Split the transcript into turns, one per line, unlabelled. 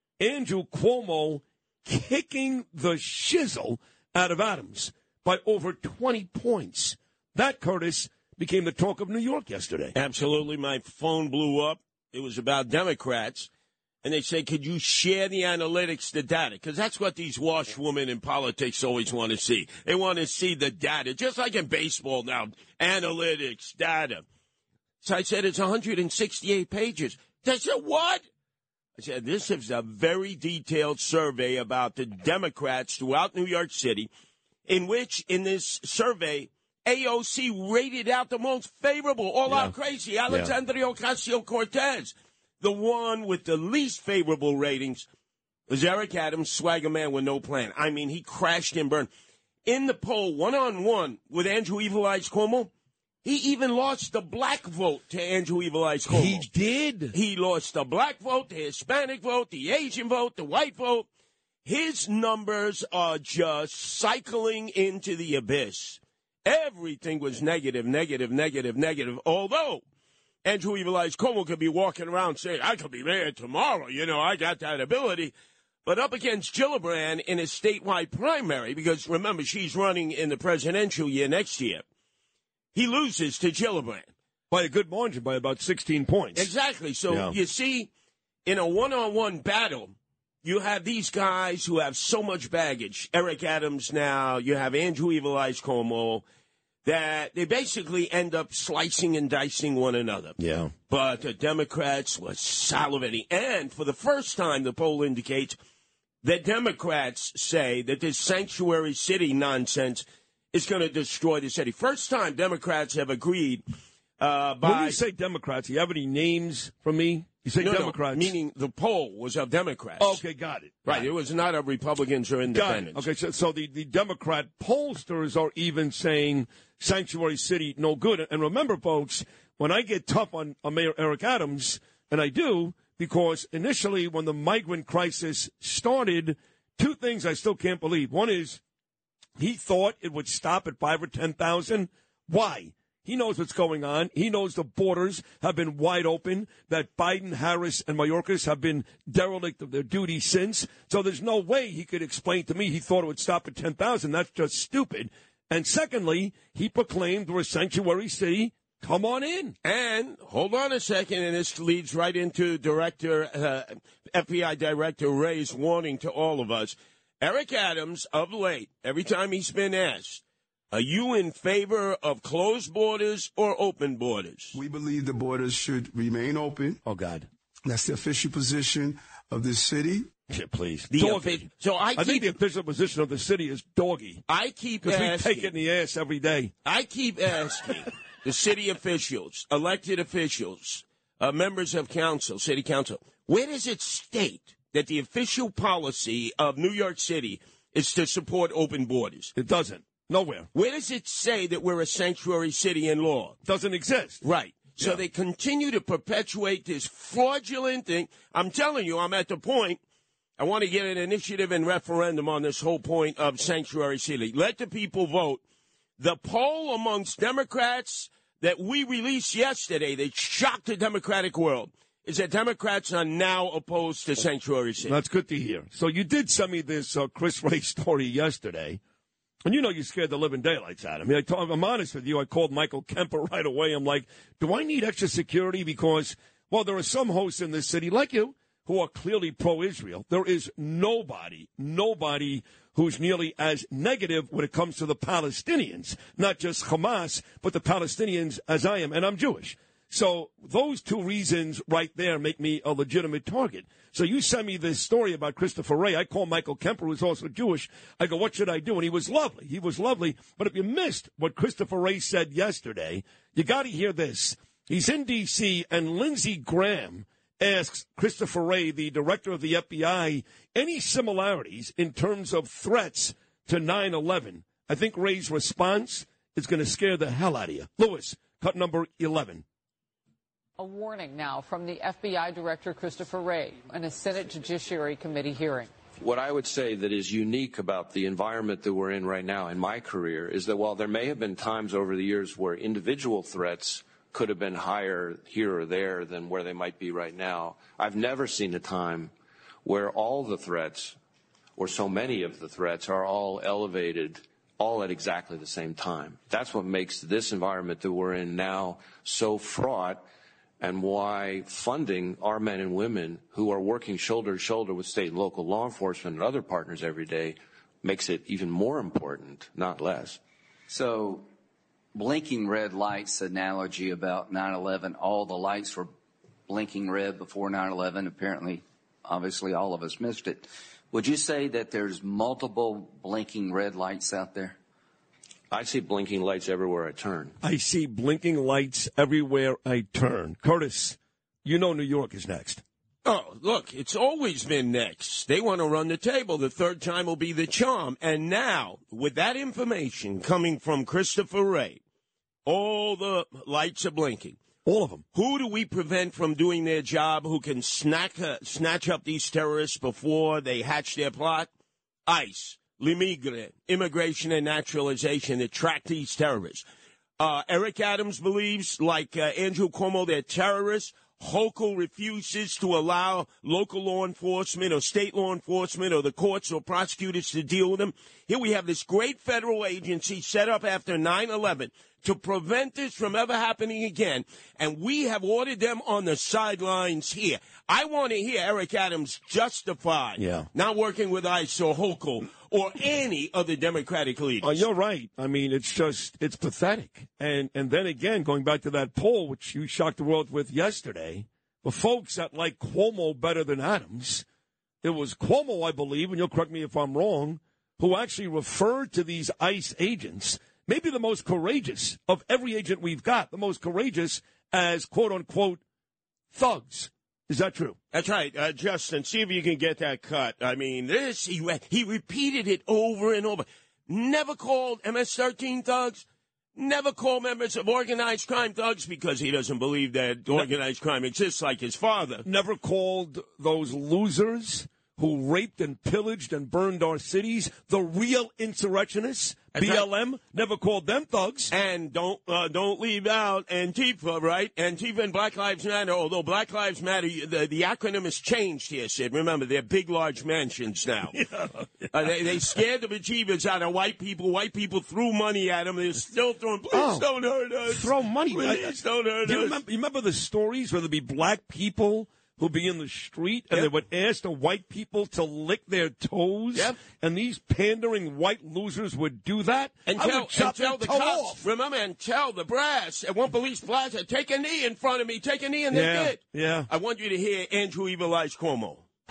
Andrew Cuomo kicking the shizzle out of Adams by over 20 points. That, Curtis, became the talk of New York yesterday.
Absolutely. My phone blew up. It was about Democrats. And they say, could you share the analytics, the data? Because that's what these washwomen in politics always want to see. They want to see the data, just like in baseball now analytics, data. So I said, it's 168 pages. They said, what? I said, this is a very detailed survey about the Democrats throughout New York City, in which, in this survey, AOC rated out the most favorable, all out crazy, Alexandria Ocasio Cortez. The one with the least favorable ratings was Eric Adams, swagger man with no plan. I mean, he crashed and burned. In the poll, one on one with Andrew Evil Eyes Cuomo, he even lost the black vote to Andrew Evil Eyes Cuomo.
He did.
He lost the black vote, the Hispanic vote, the Asian vote, the white vote. His numbers are just cycling into the abyss. Everything was negative, negative, negative, negative. Although Andrew Eyes Cuomo could be walking around saying, I could be mayor tomorrow. You know, I got that ability. But up against Gillibrand in a statewide primary, because remember, she's running in the presidential year next year, he loses to Gillibrand.
By a good margin, by about 16 points.
Exactly. So
Yeah.
you see, in a one on one battle, you have these guys who have so much baggage. Eric Adams now, you have Andrew Evil Eyes Cuomo. That they basically end up slicing and dicing one another.
Yeah.
But the Democrats were salivating. And for the first time, the poll indicates that Democrats say that this sanctuary city nonsense is going to destroy the city. First time Democrats have agreed uh, by.
When you say Democrats, do you have any names for me? You say
No, no,
Democrats.
meaning the poll was of Democrats.
okay, got it.
Right. It was not of Republicans or independents.
Okay, so, so the, the Democrat pollsters are even saying sanctuary city no good. And remember, folks, when I get tough on, on Mayor Eric Adams, and I do, because initially when the migrant crisis started, two things I still can't believe. One is he thought it would stop at five or ten thousand. Why? He knows what's going on. He knows the borders have been wide open, that Biden, Harris, and Mayorkas have been derelict of their duty since. So there's no way he could explain to me he thought it would stop at 10,000. That's just stupid. And secondly, he proclaimed we're a sanctuary city. Come on in.
And hold on a second, and this leads right into Director uh, FBI Director Wray's warning to all of us. Eric Adams, of late, every time he's been asked, are you in favor of closed borders or open borders?
We believe the borders should remain open.
Oh, God.
That's the official position of this city.
Yeah, please.
The
doggy.
offi- so I
I think the official position of the city is doggy.
I keep
Because we take it in the ass every day.
I keep asking the city officials, elected officials, uh, members of council, city council, where does it state that the official policy of New York City is to support open borders?
It doesn't. Nowhere.
Where does it say that we're a sanctuary city in law?
Doesn't exist.
Right. So
Yeah.
they continue to perpetuate this fraudulent thing. I'm telling you, I'm at the point. I want to get an initiative and referendum on this whole point of sanctuary city. Let the people vote. The poll amongst Democrats that we released yesterday that shocked the Democratic world is that Democrats are now opposed to sanctuary city.
That's good to hear. So you did send me this uh, Chris Wray story yesterday. And you know you scared the living daylights out of me. I told, I'm honest with you. I called Michael Kemper right away. I'm like, do I need extra security? Because, well, there are some hosts in this city, like you, who are clearly pro-Israel. There is nobody, nobody who's nearly as negative when it comes to the Palestinians. Not just Hamas, but the Palestinians as I am. And I'm Jewish. So those two reasons right there make me a legitimate target. So you sent me this story about Christopher Wray. I call Michael Kemper, who's also Jewish. I go, what should I do? And he was lovely. He was lovely. But if you missed what Christopher Wray said yesterday, you got to hear this. He's in D.C. and Lindsey Graham asks Christopher Wray, the director of the FBI, any similarities in terms of threats to 9-11. I think Wray's response is going to scare the hell out of you. Lewis, cut number 11.
A warning now from the FBI Director Christopher Wray in a Senate Judiciary Committee hearing.
What I would say that is unique about the environment that we're in right now in my career is that while there may have been times over the years where individual threats could have been higher here or there than where they might be right now, I've never seen a time where all the threats, or so many of the threats, are all elevated all at exactly the same time. That's what makes this environment that we're in now so fraught and why funding our men and women who are working shoulder to shoulder with state and local law enforcement and other partners every day makes it even more important, not less.
So, blinking red lights analogy about 9/11. All the lights were blinking red before 9/11. Apparently, obviously, all of us missed it. Would you say that there's multiple blinking red lights out there?
I see blinking lights everywhere I turn.
I see blinking lights everywhere I turn. Curtis, you know New York is next.
Oh, look, it's always been next. They want to run the table. The third time will be the charm. And now, with that information coming from Christopher Wray, all the lights are blinking.
All of them.
Who do we prevent from doing their job who can snack, uh, snatch up these terrorists before they hatch their plot? ICE, Limigre, Immigration and Naturalization that track these terrorists. Uh, Eric Adams believes, like uh, Andrew Cuomo, they're terrorists. Hochul refuses to allow local law enforcement or state law enforcement or the courts or prosecutors to deal with them. Here we have this great federal agency set up after 9 11 to prevent this from ever happening again. And we have ordered them on the sidelines here. I want to hear Eric Adams justify
Yeah.
not working with ICE or Hochul or any other Democratic leaders.
Oh, you're right. I mean, it's just it's pathetic. And and then again, going back to that poll which you shocked the world with yesterday, the folks that like Cuomo better than Adams, it was Cuomo, I believe, and you'll correct me if I'm wrong, who actually referred to these ICE agents, maybe the most courageous of every agent we've got, the most courageous as quote unquote thugs. Is that true?
That's right, uh, Justin. See if you can get that cut. I mean, this he re- he repeated it over and over. Never called MS-13 thugs. Never called members of organized crime thugs because he doesn't believe that organized crime exists like his father.
Never called those losers who raped and pillaged and burned our cities the real insurrectionists.
That's right.
BLM never called them thugs.
And don't uh, don't leave out Antifa, right? Antifa and Black Lives Matter. Although Black Lives Matter, the, the acronym has changed here, Sid. Remember, they're big, large mansions now. Uh, they, they scared the bejeebers out of white people. White people threw money at them. They're still throwing. Please
Oh.
don't hurt us.
Throw money.
Please don't hurt
Do you
us.
remember, you remember the stories where there'd be black people who'd be in the street and they would ask the white people to lick their toes?
Yep.
And these pandering white losers would do that?
And
I
tell, and tell the cops,
off.
remember, and tell the brass at one police plaza, take a knee in front of me, take a knee, and they
Yeah,
did.
yeah.
I want you to hear Andrew Evil Eyes Cuomo.